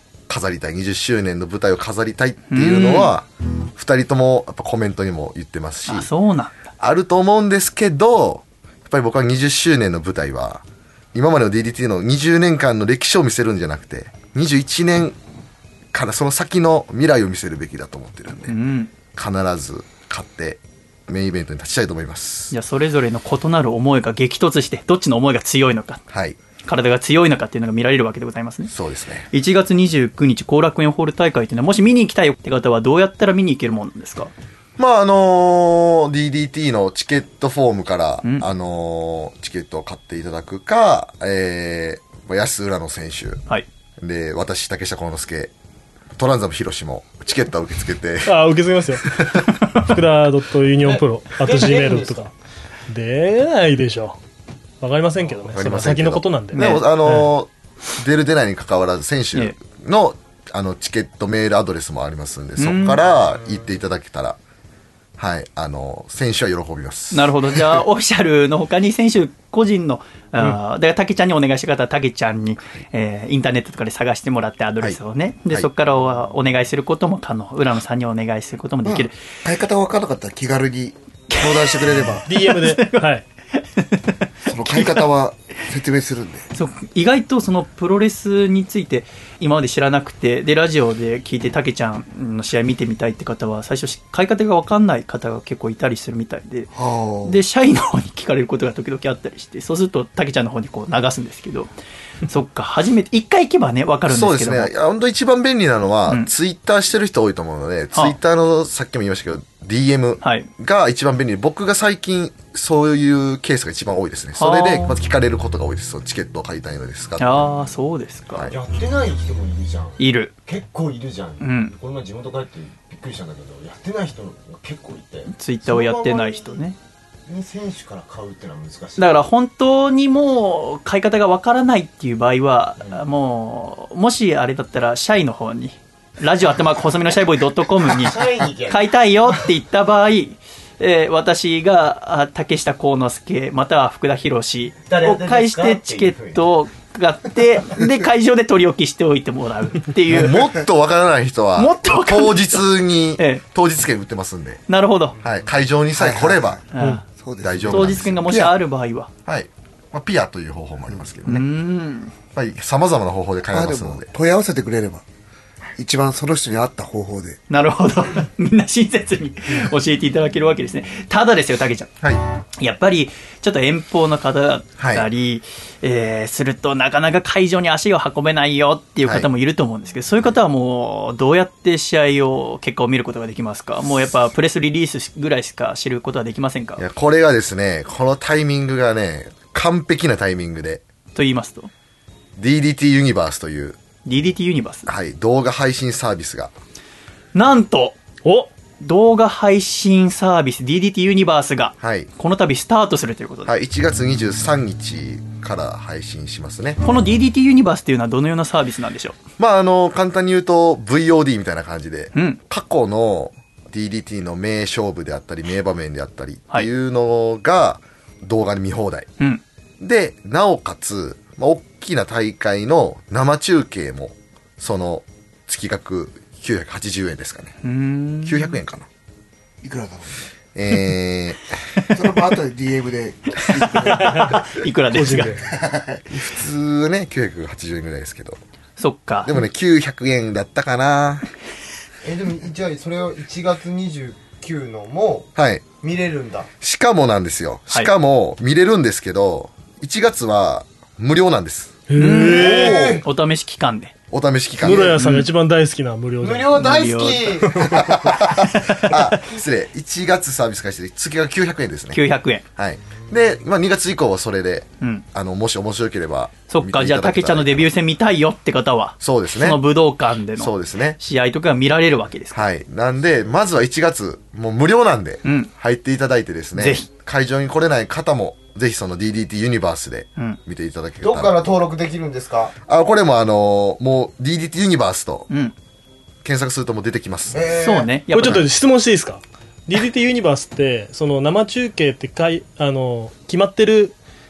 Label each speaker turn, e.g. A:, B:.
A: 飾りたい20周年の舞台を飾りたいっていうのは2人ともやっぱコメントにも言ってますし
B: あ、そうなんだ。
A: あると思うんですけど、やっぱり僕は20周年の舞台は、今までの DDT の20年間の歴史を見せるんじゃなくて、21年からその先の未来を見せるべきだと思ってるんで、
B: うん。
A: 必ず勝って、メインイベントに立ちたいと思います。
B: じゃあそれぞれの異なる思いが激突して、どっちの思いが強いのか、
A: はい。
B: 体が強いのかっていうのが見られるわけでございますね。
A: そうですね。
B: 1月29日、後楽園ホール大会っていうのは、もし見に行きたいよって方はどうやったら見に行けるもんなんですか
A: まあ、あのー DDT のチケットフォームから、
B: ん
A: あのーチケットを買っていただくか、えー、安浦野選手、
B: はい。
A: で、私、竹下幸之助、トランザム広志もチケットは受け付けて、
C: ああ、受け継ぎますよ。福田 .unionpro、あと gmail とか。出ないでしょ。わかりませんけどね。
A: わか
C: そ
A: り
C: の
A: ません
C: 先
A: けど
C: のことなんで
A: で
C: ね。
A: も、あのー出る出ないに関わらず、選手の、あの、チケットメールアドレスもありますんで、そこから行っていただけたら、はい、あのー選手は喜びます。
B: なるほど。じゃあ、オフィシャルの他に選手個人の、あーだから、竹ちゃんにお願いした方は、竹ちゃんに、えーインターネットとかで探してもらって、アドレスをね。で、
A: はい
B: そこからおお願いすることも可能。浦野さんにお願いすることもできる。
D: 買い方が分からなかったら気軽に相談してくれれば
C: DM で。はい。
D: その買い方は説明するんで
B: そう意外とそのプロレスについて今まで知らなくてでラジオで聞いてたけちゃんの試合見てみたいって方は最初し買い方が分かんない方が結構いたりするみたいでで社員の方に聞かれることが時々あったりしてそうするとたけちゃんの方にこう流すんですけどそっか初めて一回行けばね分かるんで
A: そう
B: す
A: で
B: け
A: す
B: ど
A: ね。いや本当一番便利なのは、ツイッターしてる人多いと思うので、ツイッターのさっきも言いましたけど、
B: はい
A: DM が一番便利で、僕が最近そういうケースが一番多いですね。それで、まず聞かれることが多いです。そのチケットを買いたいのですが。
B: ああそうですか、
A: はい
E: やってない人もいるじゃん
B: い、る
E: 結構いるじゃん、
B: ん
E: この前地元帰ってびっくりしたんだけどやってない人が結構いて
B: ツイッターをやってない人ね
E: そのままに選手から買うってのは難しい
B: だから本当にもう買い方がわからないっていう場合は、もう、もしあれだったら、シャイの方に、ラジオ頭細身のシャイボーイドットコムに、
E: 買いに行け
B: 買いたいよって言った場合、えー私があ竹下幸之助または福田博士
E: 誰
B: を
E: 々ですか
B: 介してチケットを買ってで会場で取り置きしておいてもらうっていう
A: もっとわからない人は、
B: もっとわからない
A: 当日に
B: ええ、
A: 当日券売ってますんで、
B: なるほど、
A: はい、会場にさえ来れば
B: うん
D: そうです
A: 大丈夫
B: 当
A: なんで
B: 日
A: すよ
B: 券がもしある場合は
A: はい。まあ、ピアという方法もありますけど
B: う
A: ね。
B: ん
A: まあ、様々な方法で買
D: ま
A: え
D: あ
A: ま
D: です
A: の
D: も
A: で。
D: 問い合わせてくれれば一番その人に合った方法で
B: なるほどみんな親切に教えていただけるわけですねただですよ竹ちゃん
A: はい。
B: やっぱりちょっと遠方の方だったり、えーするとなかなか会場に足を運べないよっていう方もいると思うんですけど、そういう方はもうどうやって試合を結果を見ることができますかもうやっぱプレスリリースぐらいしか知ることはできませんか
A: いや、これがですね、このタイミングがね、完璧なタイミングで、
B: と言いますと
A: DDT ユニバースという、
B: DDT ユニバース
A: はい、動画配信サービスが、
B: なんと
C: お
B: 動画配信サービス DDT ユニバースが
A: はい
B: この度スタートするということで、
A: はい、1月23日から配信しますね。
B: この DDT ユニバースというのはどのようなサービスなんでしょ
A: まあ、あの、簡単に言うと VOD みたいな感じで、
B: うん
A: 過去の DDT の名勝負であったり、名場面であったりっていうのが動画で見放題。
B: ううん
A: で、なおかつ、まあ、大きな大会の生中継も、その、月額980円ですかね。
B: うーん
A: 900円かな。
D: いくらだろ
A: え
D: うそれも後で DM で
B: いくらですが
A: ー、 普通ね、980円ぐらいですけど。
B: そっか
A: でもね、900円だったかな。
E: えでもじゃあそれを1月29のも
A: はい。
E: 見れるんだ
A: しかもなんですよ。
B: は
A: し
B: い
A: かも、見れるんですけど、1月は無料なんです。
B: お試し期間で
A: お試し期間
C: 室
A: で
C: 屋。さんが一番大好きな無料で。
E: 無料大好き
A: あ、失礼。1月サービス開始で、月が900円ですね。
B: 900円
A: はい。で、まあ2月以降はそれで、
B: うん
A: あの、もし面白ければ。
B: そっか、じゃあ、たけちゃんのデビュー戦見たいよって方は、
A: そうですね
B: その武道館で
A: そう
B: の
A: ですね。
B: 試合とかが見られるわけですか。
A: はい。なんで、まずは1月、もう無料なんで
B: うん、
A: 入っていただいてですね。
B: ぜひ
A: 会場に来れない方も、ぜひその DDT ユニバースで
B: うん
A: 見ていただけた
E: ど
A: ら。
E: こから登録できるんですか
A: あ、これもあのーもう DDT ユニバースと
B: うん。
A: 検索するともう出てきます。
E: えー
B: そうね。
C: こ
B: やっ
C: れ
B: ぱ
C: ちょっと質問していいですか ?DDT ユニバースって、その生中継ってかい、あの、決まってる